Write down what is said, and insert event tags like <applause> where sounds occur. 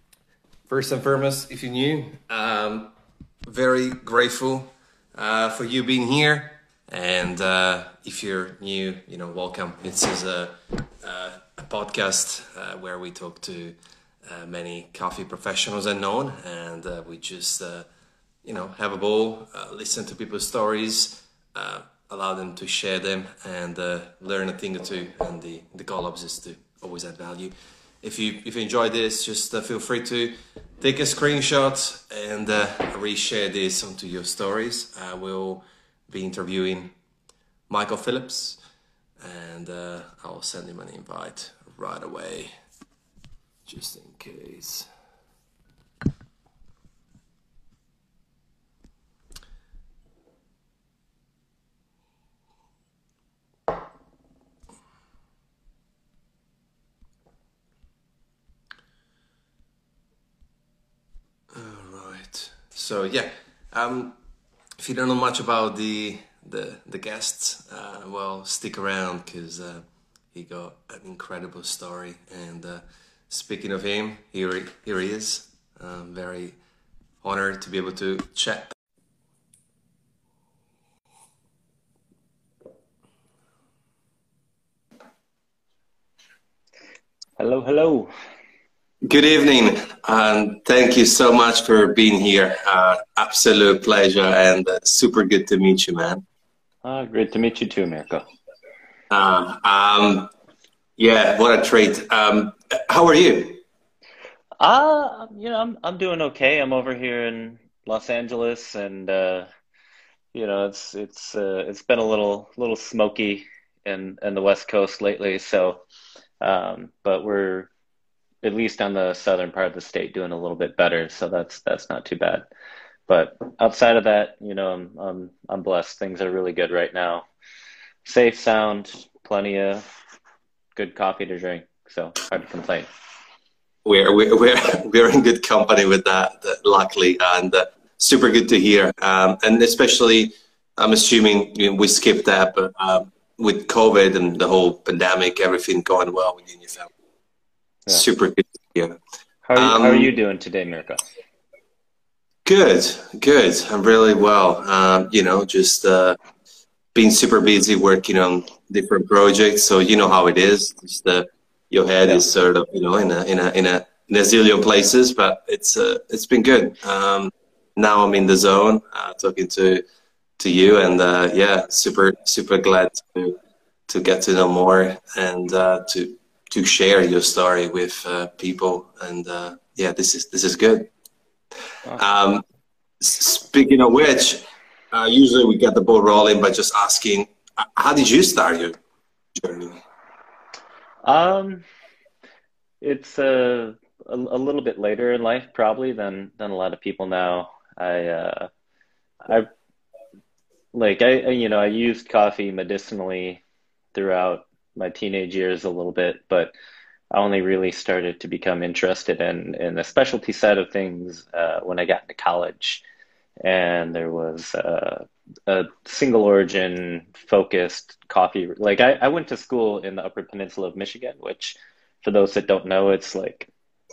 first and foremost, if you're new, um, very grateful uh, for you being here, and uh, if you're new, you know, welcome. This is a, a, a podcast uh, where we talk to uh, many coffee professionals and known, and uh, we just you know, have a ball, uh, listen to people's stories, uh, allow them to share them, and uh, learn a thing or two. And the the goal is to always add value. If you if you enjoy this, just uh, feel free to take a screenshot and uh, reshare this onto your stories. I will be interviewing Michael Phillips, and uh, I'll send him an invite right away, just in case. So yeah, um, if you don't know much about the the the guests, uh, well, stick around because uh, he got an incredible story. And uh, speaking of him, here here he is. I'm very honored to be able to chat. Hello, hello. Good evening, and thank you so much for being here. Uh, absolute pleasure, and uh, super good to meet you, man. Uh, great to meet you too, Mirko. Uh, um, yeah, what a treat. Um, how are you? Uh, you know, I'm I'm doing okay. I'm over here in Los Angeles, and uh, you know, it's it's uh, it's been a little little smoky in in the West Coast lately. So, um, but we're at least on the southern part of the state, doing a little bit better. So that's that's not too bad. But outside of that, you know, I'm I'm I'm blessed. Things are really good right now. Safe, sound, plenty of good coffee to drink. So hard to complain. We're we're <laughs> we're, we're in good company with that, that luckily, and uh, super good to hear. Um, and especially, I'm assuming you know, we skipped that, but um, with COVID and the whole pandemic, everything going well within your family. Yeah. Super good to How are, you, um, how are you doing today, Mirko? Good, good. I'm really well. Um, you know, just uh, being super busy working on different projects. So you know how it is. Just the your head yeah. is sort of you know in a in a in a in a zillion places, but it's uh, it's been good. Um, now I'm in the zone, uh, talking to to you, and uh, yeah, super super glad to to get to know more and uh, to to share your story with uh, people. And uh, yeah, this is this is good. Um, speaking of which, uh, usually we get the ball rolling by just asking, uh, how did you start your journey? Um, it's a, a, a little bit later in life, probably than than a lot of people now. I uh, I like I you know I used coffee medicinally throughout my teenage years a little bit, but I only really started to become interested in in the specialty side of things uh, when I got into college, and there was uh, a single origin focused coffee. Like I, I went to school in the Upper Peninsula of Michigan, which, for those that don't know, it's like